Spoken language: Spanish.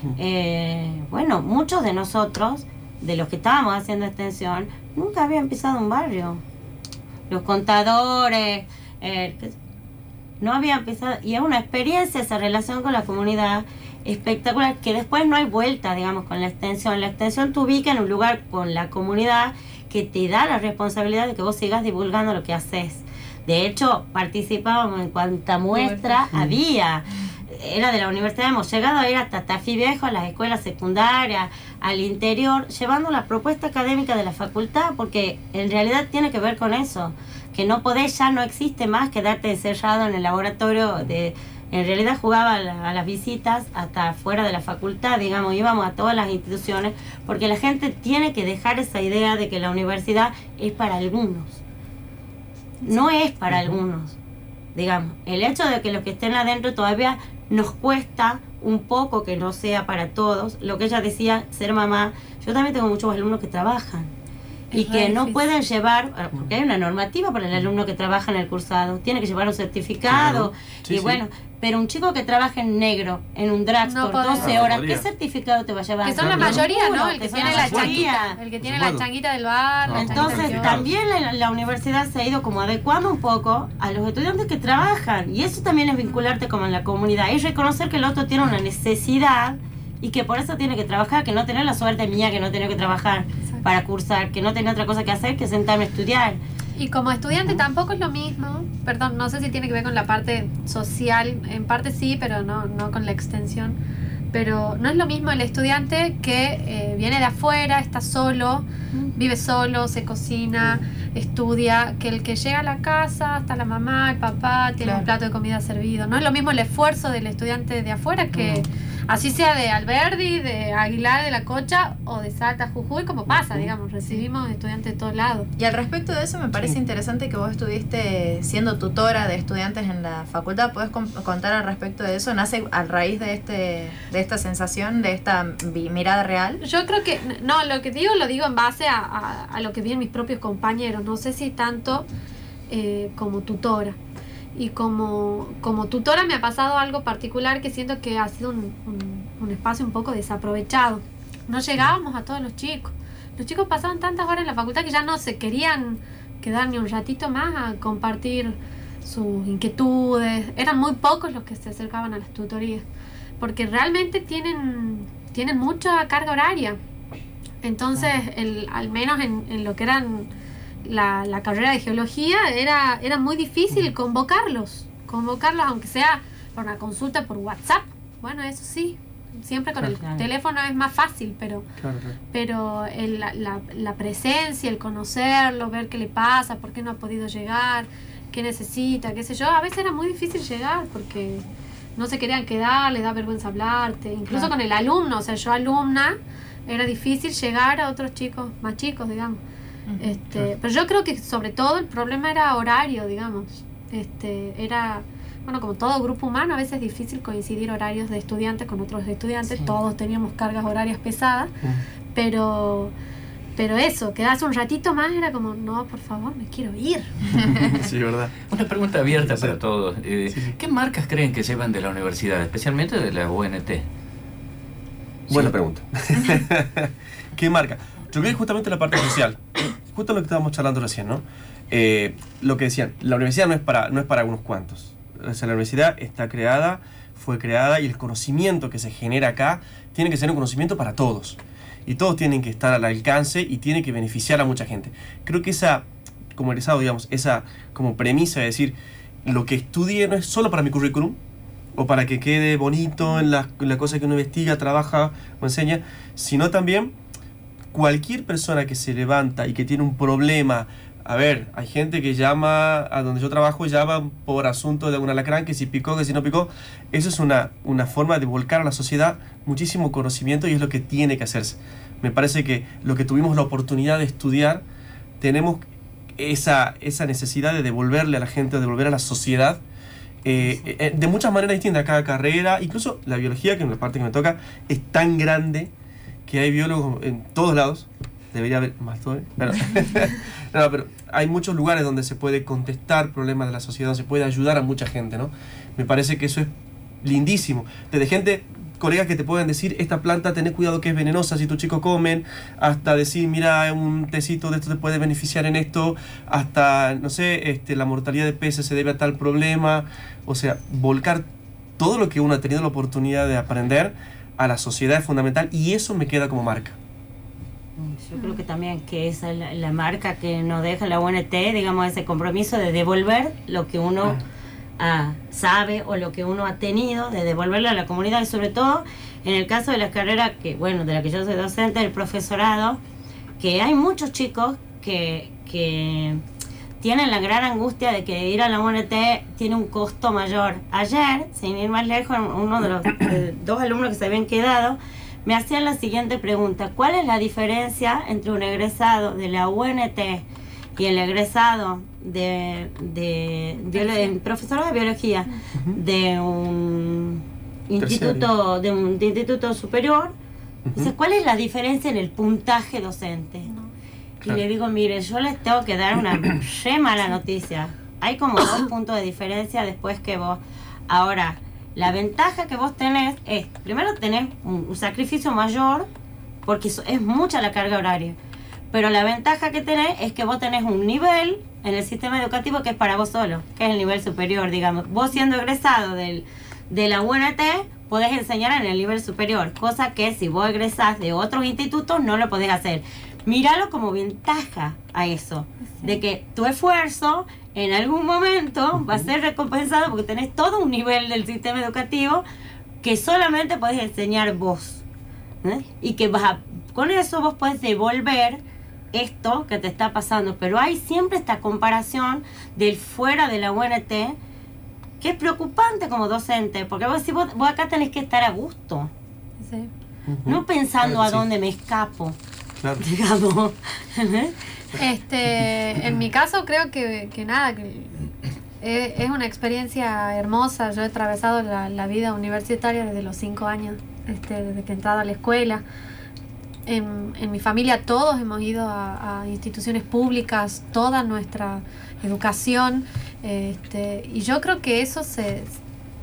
eh, bueno, muchos de nosotros, de los que estábamos haciendo extensión, nunca habían pisado un barrio. Los contadores, eh, no habían pisado, y es una experiencia esa relación con la comunidad espectacular, que después no hay vuelta, digamos, con la extensión. La extensión te ubica en un lugar con la comunidad que te da la responsabilidad de que vos sigas divulgando lo que haces. De hecho, participábamos en cuanta muestra había. Era de la universidad, hemos llegado a ir hasta Tafí Viejo, a las escuelas secundarias, al interior, llevando la propuesta académica de la facultad, porque en realidad tiene que ver con eso, que no podés, ya no existe más quedarte encerrado en el laboratorio de... En realidad jugaba a, la- a las visitas hasta fuera de la facultad, digamos, íbamos a todas las instituciones, porque la gente tiene que dejar esa idea de que la universidad es para algunos. No es para algunos, digamos. El hecho de que los que estén adentro todavía nos cuesta un poco que no sea para todos. Lo que ella decía, ser mamá, yo también tengo muchos alumnos que trabajan y que no pueden llevar, ah, porque hay una normativa para el alumno que trabaja en el cursado, tiene que llevar un certificado Claro. Sí, y sí. Pero un chico que trabaja en negro, en un drugstore, No podés. 12 No, horas. ¿qué certificado te va a llevar? Que son la mayoría, ¿no? El que son tiene la mayoría. changuita. El que tiene la changuita del bar. la changuita Entonces del también la, la universidad se ha ido como adecuando un poco a los estudiantes que trabajan y eso también es vincularte como en la comunidad, es reconocer que el otro tiene una necesidad y que por eso tiene que trabajar, que no tener la suerte mía que no tener que trabajar para cursar, que no tener otra cosa que hacer que sentarme a estudiar. Y como estudiante tampoco es lo mismo. Perdón, no sé si tiene que ver con la parte social. En parte sí, pero no, no con la extensión. Pero no es lo mismo el estudiante que eh, viene de afuera, está solo, vive solo, se cocina, estudia, que el que llega a la casa, está la mamá, el papá, tiene un plato de comida servido. No es lo mismo el esfuerzo del estudiante de afuera que así sea de Alberdi, de Aguilar, de La Cocha o de Salta, Jujuy, como pasa, digamos. Recibimos estudiantes de todos lados. Y al respecto de eso me parece interesante que vos estuviste siendo tutora de estudiantes en la facultad. ¿Puedes contar al respecto de eso? ¿Nace a raíz de este de esta sensación, de esta mirada real? Yo creo que, no, lo que digo lo digo en base a, a- a lo que vi en mis propios compañeros, no sé si tanto eh, como tutora. Y como, como tutora me ha pasado algo particular que siento que ha sido un, un- un espacio un poco desaprovechado. No llegábamos a todos los chicos. Los chicos pasaban tantas horas en la facultad que ya no se querían quedar ni un ratito más a compartir sus inquietudes. Eran muy pocos los que se acercaban a las tutorías. Porque realmente tienen, tienen mucha carga horaria. Entonces, el, al menos en, en lo que eran la, la carrera de geología, era, era muy difícil convocarlos. Convocarlos, aunque sea por una consulta por WhatsApp. Bueno, eso sí. Siempre con el Claro. teléfono es más fácil, pero Claro, pero el- la, la- presencia, el conocerlo, ver qué le pasa, por qué no ha podido llegar, qué necesita, qué sé yo, a veces era muy difícil llegar porque no se querían quedar, le da vergüenza hablarte, incluso con el alumno, o sea, yo alumna, era difícil llegar a otros chicos, más chicos, digamos. Este, pero yo creo que sobre todo el problema era horario, digamos. Este, era, bueno, como todo grupo humano, a veces es difícil coincidir horarios de estudiantes con otros estudiantes. Todos teníamos cargas horarias pesadas, pero, pero eso, quedarse un ratito más era como, no, por favor, me quiero ir. Sí, verdad. Una pregunta abierta para todos. Eh, ¿Qué marcas creen que llevan de la universidad, especialmente de la UNT? Buena pregunta. ¿Qué marca? Yo creo que justamente la parte social. Justo lo que estábamos charlando recién, ¿no? Eh, lo que decían, la universidad no es para, no es para unos cuantos. O sea, la universidad está creada, fue creada y el conocimiento que se genera acá tiene que ser un conocimiento para todos. Y todos tienen que estar al alcance y tiene que beneficiar a mucha gente. Creo que esa, como egresado, digamos, esa como premisa de decir, lo que estudie no es solo para mi currículum, o para que quede bonito en las la cosas que uno investiga, trabaja o enseña, sino también cualquier persona que se levanta y que tiene un problema. A ver, hay gente que llama a donde yo trabajo, llama por asunto de un alacrán, que si picó, que si no picó. Eso es una, una forma de volcar a la sociedad muchísimo conocimiento y es lo que tiene que hacerse. Me parece que lo que tuvimos la oportunidad de estudiar, tenemos esa, esa necesidad de devolverle a la gente, de devolver a la sociedad eh, eh, de muchas maneras distintas cada carrera, incluso la biología, que es la parte que me toca, es tan grande que hay biólogos en todos lados. Debería haber más todavía. Pero, no, pero hay muchos lugares donde se puede contestar problemas de la sociedad, se puede ayudar a mucha gente, ¿no? Me parece que eso es lindísimo. Desde gente, colegas que te pueden decir, esta planta, tenés cuidado que es venenosa si tus chicos comen, hasta decir, mira, un tecito de esto te puede beneficiar en esto, hasta, no sé, este, la mortalidad de peces se debe a tal problema. O sea, volcar todo lo que uno ha tenido la oportunidad de aprender a la sociedad es fundamental y eso me queda como marca. Yo creo que también que esa es la, la marca que nos deja la UNT, digamos, ese compromiso de devolver lo que uno ah, sabe o lo que uno ha tenido, de devolverlo a la comunidad y sobre todo en el caso de la carrera que, bueno, de la que yo soy docente, el profesorado, que hay muchos chicos que, que tienen la gran angustia de que ir a la UNT tiene un costo mayor. Ayer, sin ir más lejos, uno de los de dos alumnos que se habían quedado me hacían la siguiente pregunta. ¿Cuál es la diferencia entre un egresado de la UNT y el egresado de, de, el profesor de biología de un instituto de un de instituto superior? Dice, ¿cuál es la diferencia en el puntaje docente? Y Claro. le digo, mire, yo les tengo que dar una re mala noticia. Hay como dos puntos de diferencia después que vos. Ahora, la ventaja que vos tenés es, primero tenés un, un sacrificio mayor, porque es mucha la carga horaria. Pero la ventaja que tenés es que vos tenés un nivel en el sistema educativo que es para vos solo, que es el nivel superior, digamos. Vos siendo egresado del, de la UNT, podés enseñar en el nivel superior, cosa que si vos egresás de otros institutos no lo podés hacer. Míralo como ventaja a eso, de que tu esfuerzo en algún momento va a ser recompensado porque tenés todo un nivel del sistema educativo que solamente podés enseñar vos. ¿eh? Y que vas a- con eso vos podés devolver esto que te está pasando. Pero hay siempre esta comparación del fuera de la UNT que es preocupante como docente, porque vos, decís, vos, vos acá tenés que estar a gusto, Sí. no pensando a sí. dónde me escapo, Claro. digamos. Este, en mi caso creo que, que nada, que e- es una experiencia hermosa. Yo he atravesado la, la vida universitaria desde los cinco años, este, desde que he entrado a la escuela. En, en mi familia todos hemos ido a, a instituciones públicas, toda nuestra educación. Este, y yo creo que eso se